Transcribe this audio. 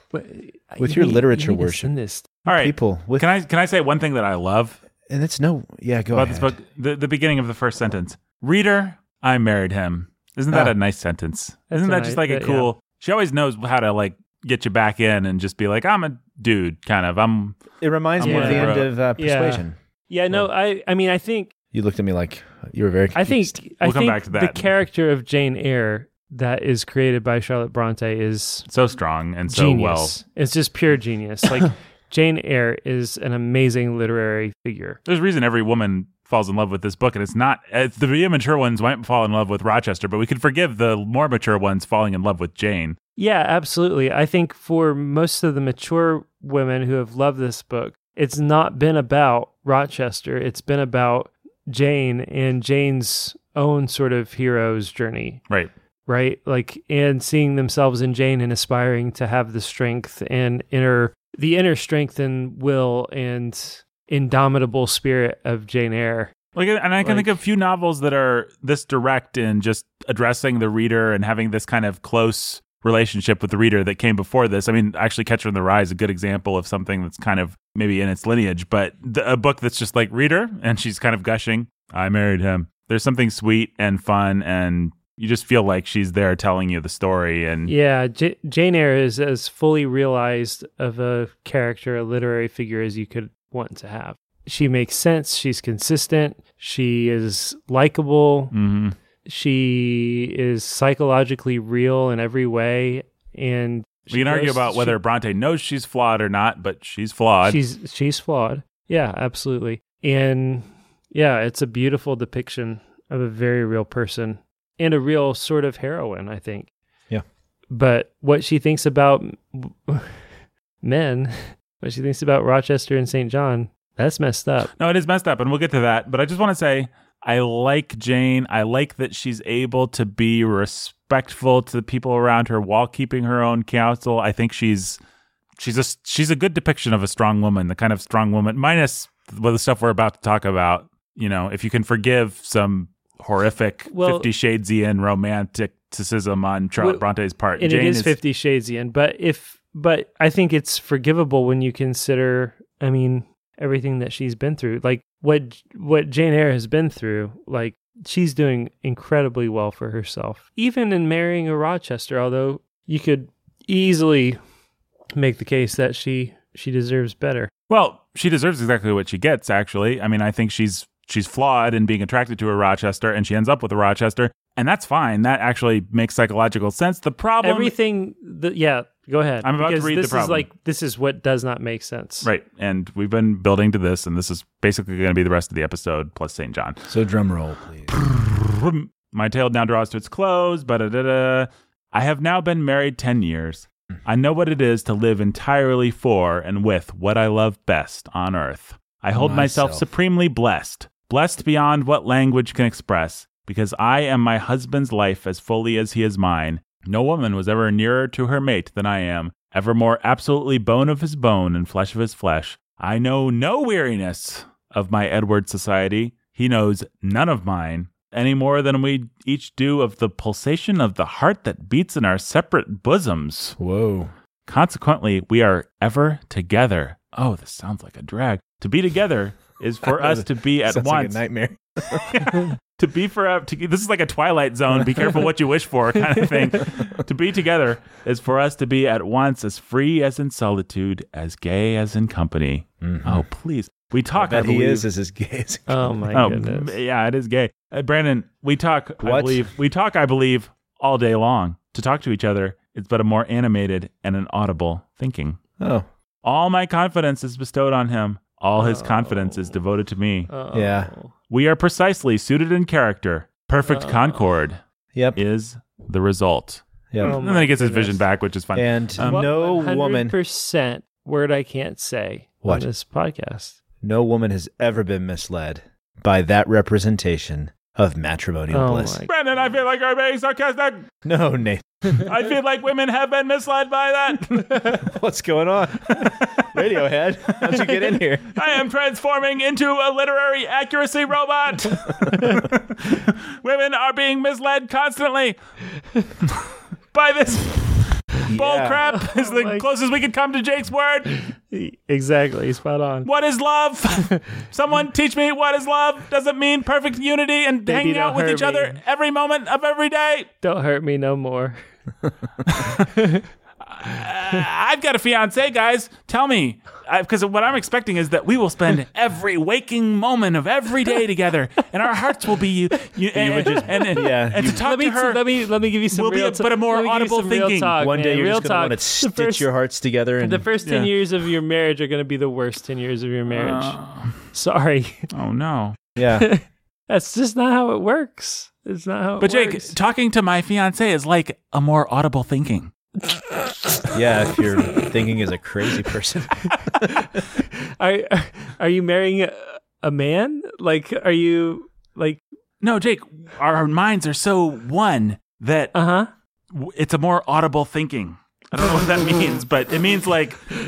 But- uh, With you your need- literature you need to worship. send this. All right, people with, can I can I say one thing that I love and it's no, yeah, go about ahead. this book? The, the beginning of the first sentence: "Reader, I married him." Isn't that Ah. a nice sentence? That's Isn't a that nice- just like a that- cool? She always knows how to like get you back in and just be like, "I'm a dude," kind of. I'm It reminds I'm me of one the of end the- of uh, Yeah. Persuasion. Yeah, no, Well- I, I mean, I think, You looked at me like you were very. I think, Confused. I We'll come think back to the that. character of Jane Eyre that is created by Charlotte Bronte is so strong and so well. genius. It's just pure genius. Like Jane Eyre is an amazing literary figure. There's a reason every woman falls in love with this book, and it's not it's the immature ones might fall in love with Rochester, but we could forgive the more mature ones falling in love with Jane. Yeah, absolutely. I think for most of the mature women who have loved this book, it's not been about Rochester. It's been about Jane and Jane's own sort of hero's journey. Right. right? Like and seeing themselves in Jane and aspiring to have the strength and inner the inner strength and will and indomitable spirit of Jane Eyre. Like, and I can Like- think of few novels that are this direct in just addressing the reader and having this kind of close relationship with the reader that came before this. I mean, actually, Catcher in the Rye is a good example of something that's kind of maybe in its lineage, but the, a book that's just like reader, and she's kind of gushing, "I married him." There's something sweet and fun, and you just feel like she's there telling you the story. And Yeah, J- Jane Eyre is as fully realized of a character, a literary figure as you could want to have. She makes sense, she's consistent, she is likable, Mhm. she is psychologically real in every way and we can argue about whether Bronte knows she's flawed or not, but she's flawed. she's she's flawed. Yeah, absolutely. And yeah, it's a beautiful depiction of a very real person and a real sort of heroine, I think. Yeah. But what she thinks about m- men, what she thinks about Rochester and St. John, that's messed up. No, it is messed up, and we'll get to that. But I just want to say I like Jane. I like that she's able to be respectful to the people around her while keeping her own counsel. I think she's she's a she's a good depiction of a strong woman, the kind of strong woman minus well, the stuff we're about to talk about. You know, if you can forgive some horrific Well- Fifty Shadesian romanticism on Charlotte Well, Bronte's part, and Jane it is, Fifty Shades in. But if but I think it's forgivable when you consider, I mean, everything that she's been through, like what what Jane Eyre has been through, like she's doing incredibly well for herself, even in marrying a Rochester. Although you could easily make the case that she she deserves better. Well, she deserves exactly what she gets. Actually, I mean, I think she's she's flawed in being attracted to a Rochester, and she ends up with a Rochester, and that's fine. That actually makes psychological sense. The problem, Everything, the, yeah. Go ahead. I'm about to because read the this is problem. like this is what does not make sense. right? And we've been building to this, and this is basically going to be the rest of the episode plus Saint John. so. Drum roll, please. My tale now draws to its close. But I have now been married ten years. I know what it is to live entirely for and with what I love best on earth. I hold myself Myself. supremely blessed, blessed beyond what language can express, because I am my husband's life as fully as he is mine. No woman was ever nearer to her mate than I am, ever more absolutely bone of his bone and flesh of his flesh. I know no weariness of my Edward society. He knows none of mine, any more than we each do of the pulsation of the heart that beats in our separate bosoms. Whoa. Consequently, we are ever together. Oh, this sounds like a drag. To be together is for us to be at Sounds like once. a nightmare. to be forever. To, this is like a Twilight Zone. Be careful what you wish for, kind of thing. to be together is for us to be at once as free as in solitude, as gay as in company. Oh, please. We talk. that I he believe. is is his gaze. Oh my Oh, goodness. m- yeah, it is gay. Uh, Brandon, we talk. I What? believe we talk. I believe all day long to talk to each other. It's but a more animated and an audible thinking. Oh, All my confidence is bestowed on him. All his Oh. confidence is devoted to me. Oh. Yeah. We are precisely suited in character. Perfect Oh. concord Yep. is the result. Yep. Oh and my then he gets his goodness. vision back, which is fun. and Um, no woman, percent word I can't say What? on this podcast. no woman has ever been misled by that representation of matrimonial Oh bliss. my- Brandon, I feel like you're being sarcastic. No, Nate. I feel like women have been misled by that. What's going on? Radiohead, how'd you get in here? I am transforming into a literary accuracy robot. women are being misled constantly by this bull Yeah. crap. Is the my- closest we could come to Jake's word. Exactly, spot on. What is love? Someone teach me what is love. Does it mean perfect unity and Baby, hanging out don't with each hurt other me. every moment of every day? Don't hurt me no more. Uh, I've got a fiance, guys. Tell me, because what I'm expecting is that we will spend every waking moment of every day together, and our hearts will be you. you and, and, and, yeah, and you- to talk Let me, to her. let me let me give you some Will be real a- but a more let me give you audible some real thinking. talk, One day man. you're real just going to talk. want to stitch the first, your hearts together. And The first ten Yeah. years of your marriage are going to be the worst ten years of your marriage. Sorry, Uh, oh no! yeah, that's just not how it works. It's not how. It But Jake, works. talking to my fiance is like a more audible thinking. yeah. If you're thinking as a crazy person, are are you marrying a, a man? Like, are you like No, Jake, our minds are so one that uh huh? w- it's a more audible thinking. I don't know what that means, but it means like